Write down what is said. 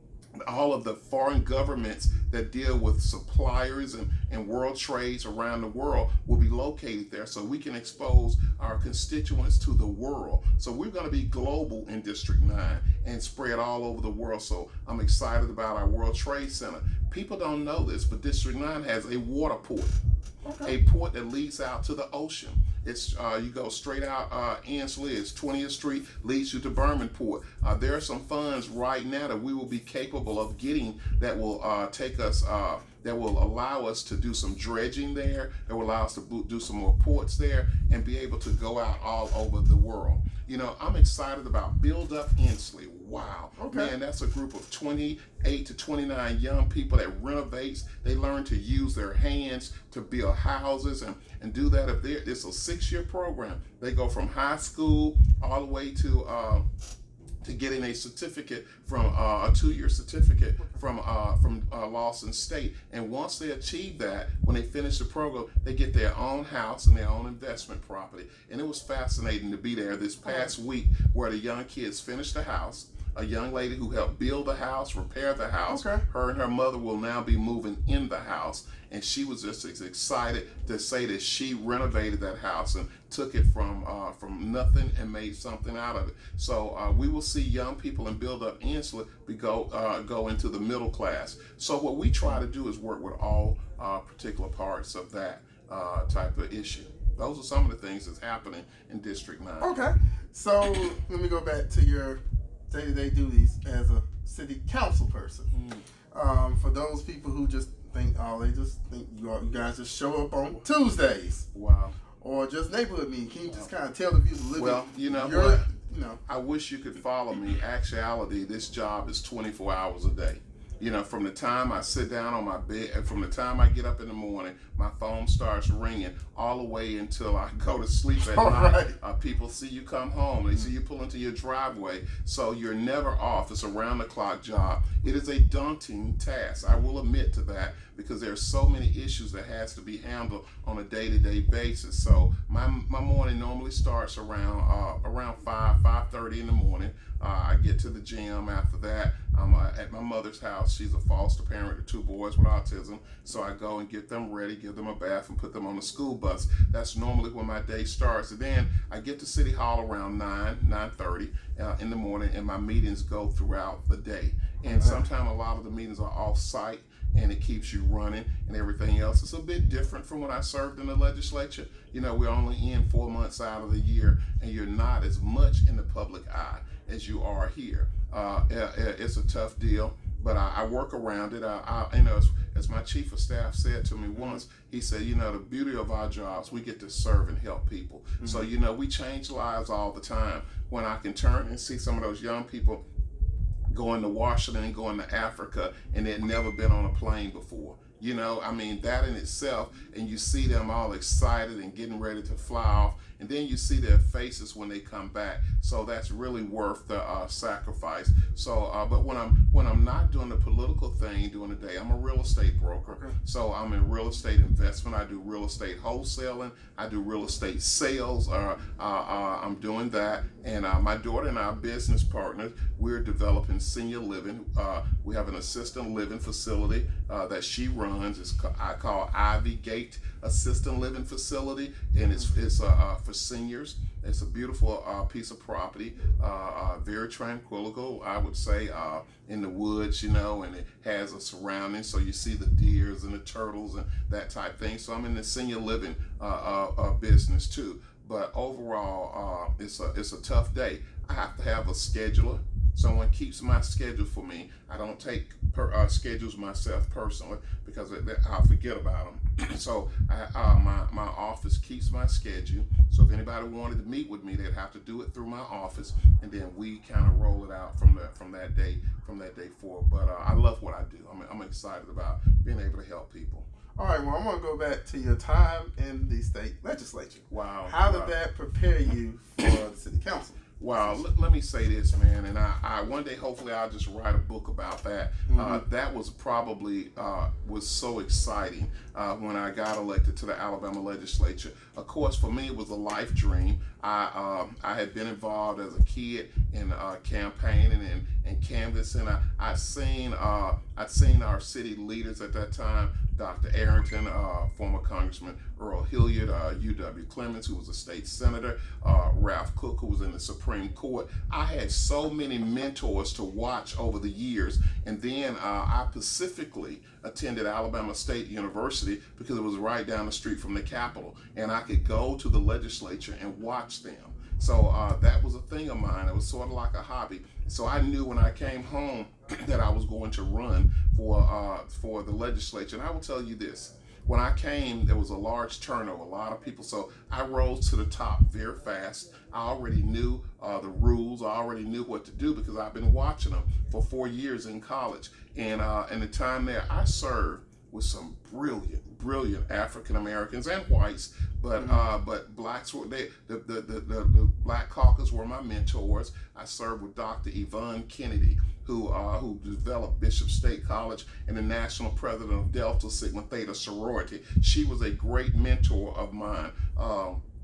all of the foreign governments that deal with suppliers and, and world trades around the world will be located there so we can expose our constituents to the world. So we're going to be global in District 9 and spread all over the world. So I'm excited about our World Trade Center. People don't know this, but District 9 has a water port, okay. a port that leads out to the ocean. It's uh, you go straight out uh, Ensley. It's 20th Street leads you to Birmingport. Uh, there are some funds right now that we will be capable of getting that will uh, take us. Uh, that will allow us to do some dredging there. That will allow us to do some more ports there and be able to go out all over the world. You know, I'm excited about Build Up Ensley. Wow. Okay. Man, that's a group of 28 to 29 young people that renovates. They learn to use their hands to build houses and, and do that. If it's a six year program, they go from high school all the way to uh, to getting a certificate from uh, a two-year certificate from uh, from uh, Lawson State. And once they achieve that, when they finish the program, they get their own house and their own investment property. And it was fascinating to be there this past week, where the young kids finished the house a young lady who helped build the house, repair the house. Okay. Her and her mother will now be moving in the house. And she was just excited to say that she renovated that house and took it from uh, from nothing and made something out of it. So uh, we will see young people and build up we go uh, go into the middle class. So what we try to do is work with all uh, particular parts of that uh, type of issue. Those are some of the things that's happening in District 9. Okay. So let me go back to your day-to-day duties as a city council person. Mm. Um, for those people who just think, oh, they just think you, all, you guys just show up on Tuesdays. Wow. Or just neighborhood meeting. Can you wow. just kind of tell the views a little well, you know what? You know, I wish you could follow me. Actuality, this job is 24 hours a day you know, from the time I sit down on my bed, and from the time I get up in the morning, my phone starts ringing all the way until I go to sleep at all night. Right. Uh, people see you come home, they see you pull into your driveway, so you're never off. It's a round the clock job. It is a daunting task. I will admit to that because there are so many issues that has to be handled on a day-to-day basis. So my, my morning normally starts around uh, around five five thirty in the morning. Uh, I get to the gym after that. I'm uh, at my mother's house. She's a foster parent to two boys with autism. So I go and get them ready, give them a bath, and put them on the school bus. That's normally when my day starts. And then I get to City Hall around 9, 9.30 uh, in the morning, and my meetings go throughout the day. And sometimes a lot of the meetings are off-site and it keeps you running and everything else. It's a bit different from when I served in the legislature. You know, we're only in four months out of the year, and you're not as much in the public eye as you are here. Uh, it's a tough deal, but I, I work around it. I, I you know, as, as, my chief of staff said to me once, he said, you know, the beauty of our jobs, we get to serve and help people. Mm-hmm. So, you know, we change lives all the time. When I can turn and see some of those young people going to Washington going to Africa and they'd never been on a plane before. You know, I mean, that in itself, and you see them all excited and getting ready to fly off and then you see their faces when they come back. So that's really worth the uh, sacrifice. So, uh, but when I'm when I'm not doing the political thing during the day, I'm a real estate broker. Okay. So I'm in real estate investment. I do real estate wholesaling. I do real estate sales. Uh, uh, uh I'm doing that, and uh, my daughter and our business partners, we're developing senior living. we have an assisted living facility that she runs. It's I call Ivy Gate Assisted Living Facility, and it's it's uh, for seniors. It's a beautiful uh, piece of property, uh, uh, very tranquil, I would say, uh, in the woods, you know, and it has a surrounding, so you see the deers and the turtles and that type thing. So I'm in the senior living uh, uh, business too. But overall, it's a it's a tough day. I have to have a scheduler. Someone keeps my schedule for me. I don't take per, uh, schedules myself personally because I'll forget about them. so I, uh, my my office keeps my schedule. So if anybody wanted to meet with me, they'd have to do it through my office, and then we kind of roll it out from that from that day from that day forward. But uh, I love what I do. I'm, I'm excited about being able to help people. All right, well, I'm going to go back to your time in the state legislature. Wow. How did that prepare you for the city council? Wow, let, let, me say this, man, and I, I, one day hopefully I'll just write a book about that. Uh, mm-hmm. Uh, that was probably uh, was so exciting uh, when I got elected to the Alabama legislature. Of course, for me it was a life dream. I um, I had been involved as a kid in uh, campaigning and, and canvassing. I I seen uh, I'd seen our city leaders at that time Dr. Arrington, uh, former Congressman Earl Hilliard, uh, U.W. Clemon, who was a state senator, uh, Ralph Cook, who was in the Supreme Court. I had so many mentors to watch over the years. And then uh, I specifically attended Alabama State University because it was right down the street from the Capitol. And I could go to the legislature and watch them. So uh, that was a thing of mine. It was sort of like a hobby. So I knew when I came home that I was going to run for uh, for the legislature. And I will tell you this: when I came, there was a large turnover, a lot of people. So I rose to the top very fast. I already knew uh, the rules. I already knew what to do because I've been watching them for four years in college. And uh, in the time there, I served with some brilliant, brilliant African Americans and whites, but mm-hmm. uh, but blacks were they the the, the the, the Black Caucus were my mentors. I served with Dr. Yvonne Kennedy, who uh, who developed Bishop State College and the national president of Delta Sigma Theta sorority. She was a great mentor of mine. Um,